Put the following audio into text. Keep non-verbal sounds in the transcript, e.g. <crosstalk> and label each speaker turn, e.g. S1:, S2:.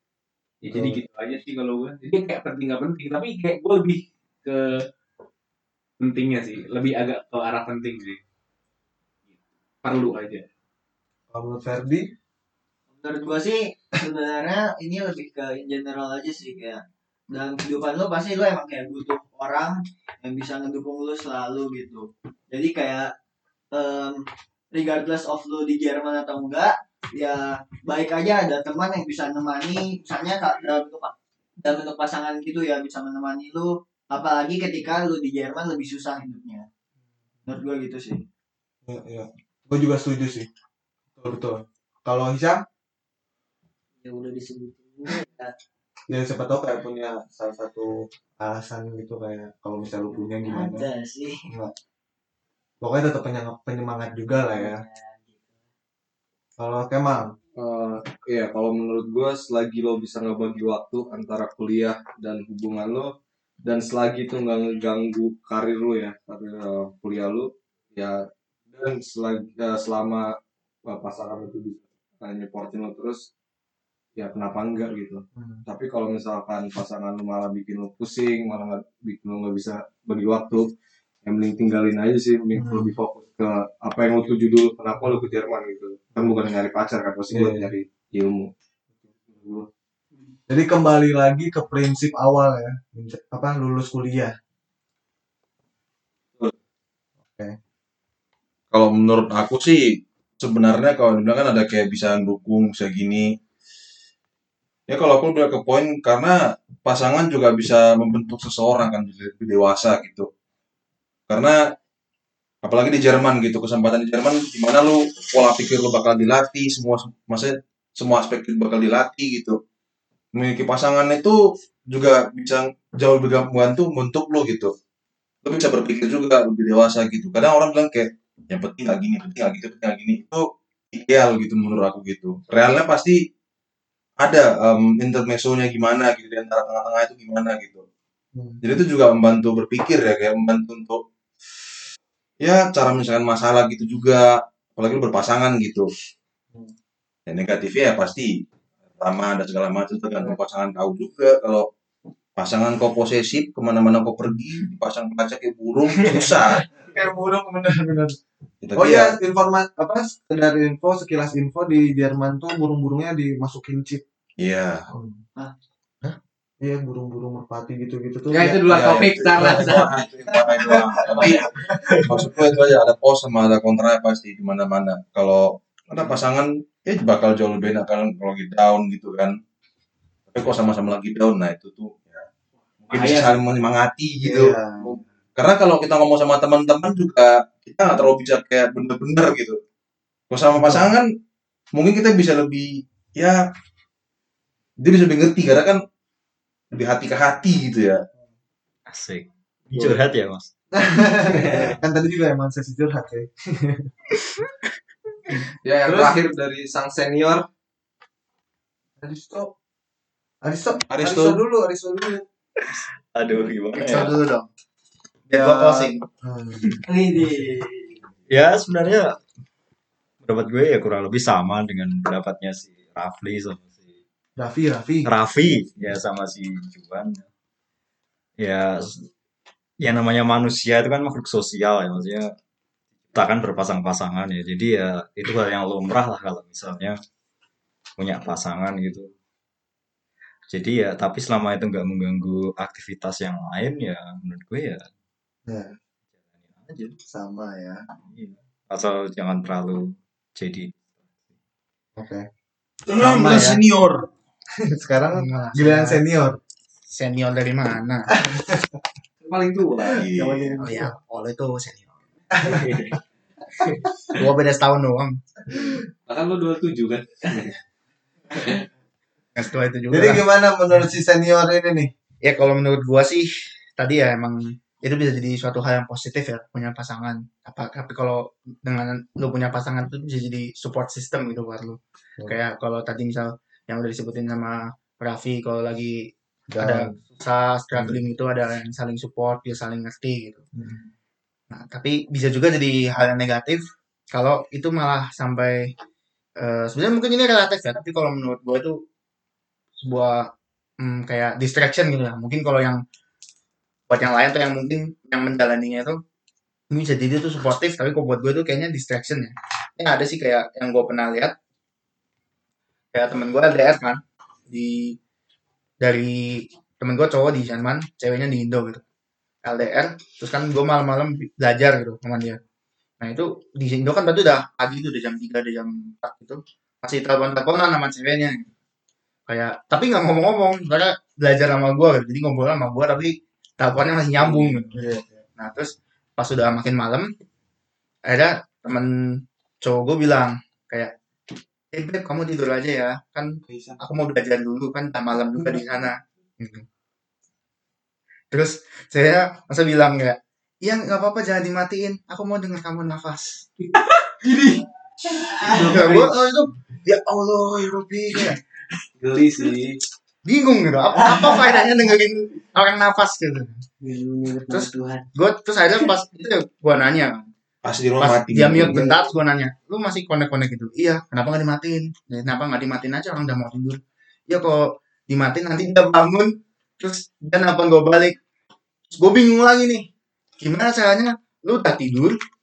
S1: Ya jadi gitu aja sih kalau gue. Jadi kayak penting gak penting, tapi kayak gue lebih ke pentingnya sih, lebih agak ke arah penting sih. Perlu aja.
S2: kalau menurut Ferdi
S3: menurut gua sih sebenarnya ini lebih ke in general aja sih kayak dalam kehidupan lo pasti lo emang kayak butuh orang yang bisa ngedukung lo selalu gitu jadi kayak em, regardless of lo di Jerman atau enggak ya baik aja ada teman yang bisa nemani misalnya ka- dalam bentuk pa- dalam bentuk pasangan gitu ya bisa menemani lo apalagi ketika lo di Jerman lebih susah hidupnya menurut gua gitu sih
S2: ya, ya. gue juga setuju sih betul betul kalau Hisham
S3: ya udah disebutin
S2: ya siapa tahu kayak punya salah satu alasan gitu kayak kalau misalnya lu punya gimana
S3: ada sih
S2: pokoknya tetap penyang- penyemangat juga lah ya kalau Kemal
S4: Eh, Iya, kalau menurut gue selagi lo bisa ngebagi waktu antara kuliah dan hubungan lo dan selagi itu nggak ngeganggu karir lo ya karir eh, kuliah lo ya dan selagi eh, selama eh, pasangan itu bisa eh, nyeportin lo terus ya kenapa enggak gitu
S2: Hmm.
S4: tapi kalau misalkan pasangan lo malah bikin lo pusing malah nggak- bikin lo nggak bisa bagi waktu yang mending tinggalin aja sih mending
S2: Hmm.
S4: lebih fokus ke apa yang lo tuju dulu kenapa lo ke Jerman gitu kan bukan nyari pacar kan pasti buat
S2: Iya.
S4: nyari ilmu
S2: jadi kembali lagi ke prinsip awal ya Menc- apa lulus kuliah
S5: kalau menurut aku sih sebenarnya kalau dibilang kan ada kayak bisa dukung bisa gini ya kalau aku udah ke poin karena pasangan juga bisa membentuk seseorang kan jadi lebih dewasa gitu karena apalagi di Jerman gitu kesempatan di Jerman gimana lu pola pikir lu bakal dilatih semua maksudnya semua aspek lu bakal dilatih gitu memiliki pasangan itu juga bisa jauh lebih membantu untuk lu gitu lu bisa berpikir juga lebih dewasa gitu kadang orang bilang kayak yang penting gak gini, penting gak gitu, penting gak gini. Itu ideal gitu menurut aku gitu. Realnya pasti ada em intermezzonya gimana gitu di antara tengah-tengah itu gimana gitu.
S2: Hmm.
S5: Jadi itu juga membantu berpikir ya kayak membantu untuk ya cara menyelesaikan masalah gitu juga apalagi lu berpasangan gitu.
S2: Hmm.
S5: Ya negatifnya ya pasti lama ada segala macam tergantung
S2: Iya.
S5: pasangan kau juga kalau pasangan kau posesif kemana-mana kau pergi dipasang kaca kayak burung
S2: <laughs>
S5: susah
S2: kayak burung bener-bener
S5: Tapi
S2: oh
S5: ya-
S2: iya informa apa sekedar info sekilas info di Jerman tuh burung-burungnya dimasukin chip
S5: iya
S3: Hah?
S2: iya burung-burung merpati gitu-gitu tuh ya,
S6: Ya itu dua
S5: Iya,
S6: topik
S5: itu-
S6: sana.
S5: itu doang, itu yang parah doang. Tapi maksud gue iya. itu aja ada pos sama ada kontra pasti di mana-mana. Kalau ada pasangan ya bakal jauh lebih enak kan kalau lagi down gitu kan. Tapi kalau sama-sama lagi down nah itu tuh ya, mungkin bisa
S1: Bahaya.
S5: saling menyemangati gitu.
S2: Iya.
S5: Karena kalau kita ngomong sama teman-teman juga kita nggak terlalu bisa kayak bener-bener gitu. Kalau sama pasangan kan, mungkin kita bisa lebih ya dia bisa lebih ngerti karena kan lebih hati ke hati gitu ya.
S7: Asik. Curhat ya mas.
S2: kan tadi juga emang sesi curhat ya
S4: Ya yang
S2: Terus?
S4: terakhir dari sang senior
S2: Aristo Aristo Aristo
S5: Aristo.
S2: dulu Aristo dulu
S7: Aduh gimana
S6: Excel
S7: ya?
S6: dulu dong.
S2: Ya.
S6: Ya. Gue closing.
S2: Hmm.
S3: Widih.
S7: Ya sebenarnya pendapat gue ya kurang lebih sama dengan pendapatnya si Rafli sama si
S2: Raffi Raffi
S7: Raffi ya sama si Juan ya s- yang namanya manusia itu kan makhluk sosial ya maksudnya kita kan berpasang-pasangan ya jadi ya itu hal yang lumrah lah kalau misalnya punya pasangan gitu jadi ya tapi selama itu nggak mengganggu aktivitas yang lain ya menurut gue ya
S2: Ya.
S7: jalanin aja
S2: sama ya
S7: Iya. asal jangan terlalu jadi
S2: oke
S5: Tenang,
S6: Sama ya.
S5: senior.
S2: <laughs> sekarang
S6: Nah,
S2: giliran
S6: senior.
S2: senior
S6: senior dari mana?
S5: Paling tua. Iya.
S6: Oh ya, oleh itu
S3: <laughs>
S6: senior. Gua beda setahun doang.
S4: Bahkan lo 27 kan?
S6: Yang setelah itu juga.
S2: jadi gimana menurut si senior ini nih
S6: ya kalau menurut gua sih tadi ya emang itu bisa jadi suatu hal yang positif ya punya pasangan apa tapi kalau dengan lu punya pasangan itu bisa jadi support system gitu buat lu kayak kalau tadi misal yang udah disebutin sama Raffi kalau lagi ada susah struggling itu ada yang saling support dia saling ngerti gitu nah tapi bisa juga jadi hal yang negatif kalau itu malah sampai eh, sebenarnya mungkin ini relatif ya tapi kalau menurut gue itu sebuah mm, kayak distraction gitu lah mungkin kalau yang buat yang lain tuh yang mungkin yang menjalaninya itu ini bisa jadi tuh supportive tapi kalau buat gue tuh kayaknya distraction ya ya ada sih kayak yang gue pernah lihat kayak temen gue LDR kan di dari temen gue cowok di Jerman ceweknya di Indo gitu LDR terus kan gue malam-malam belajar gitu sama dia nah itu di Indo kan berarti udah pagi itu udah jam 3 udah jam 4 gitu masih telepon-teleponan sama ceweknya gitu. kayak tapi nggak ngomong-ngomong karena belajar sama gue gitu. jadi ngobrol sama gue tapi teleponnya masih nyambung gitu nah terus pas udah makin malam ada temen cowok gue bilang kayak eh beb kamu tidur aja ya kan aku mau belajar dulu kan tak malam juga di sana Gitu. terus saya masa bilang kayak iya nggak apa-apa jangan dimatiin aku mau dengar kamu nafas
S1: Gini.
S6: ya gue oh, itu ya Allah ya Rabbi kayak
S4: Geli sih.
S6: bingung gitu apa apa faedahnya dengerin orang nafas gitu Terus?
S3: Tuhan.
S6: gue terus akhirnya pas itu gue nanya
S5: Pas di rumah
S6: pas
S5: mati.
S6: dia mute bentar gue nanya lu masih connect connect gitu iya kenapa nggak dimatiin "Ya, kenapa nggak dimatiin aja orang udah mau tidur ya kalau dimatiin nanti dia bangun terus dia nelfon gue balik terus gue bingung lagi nih gimana caranya lu udah tidur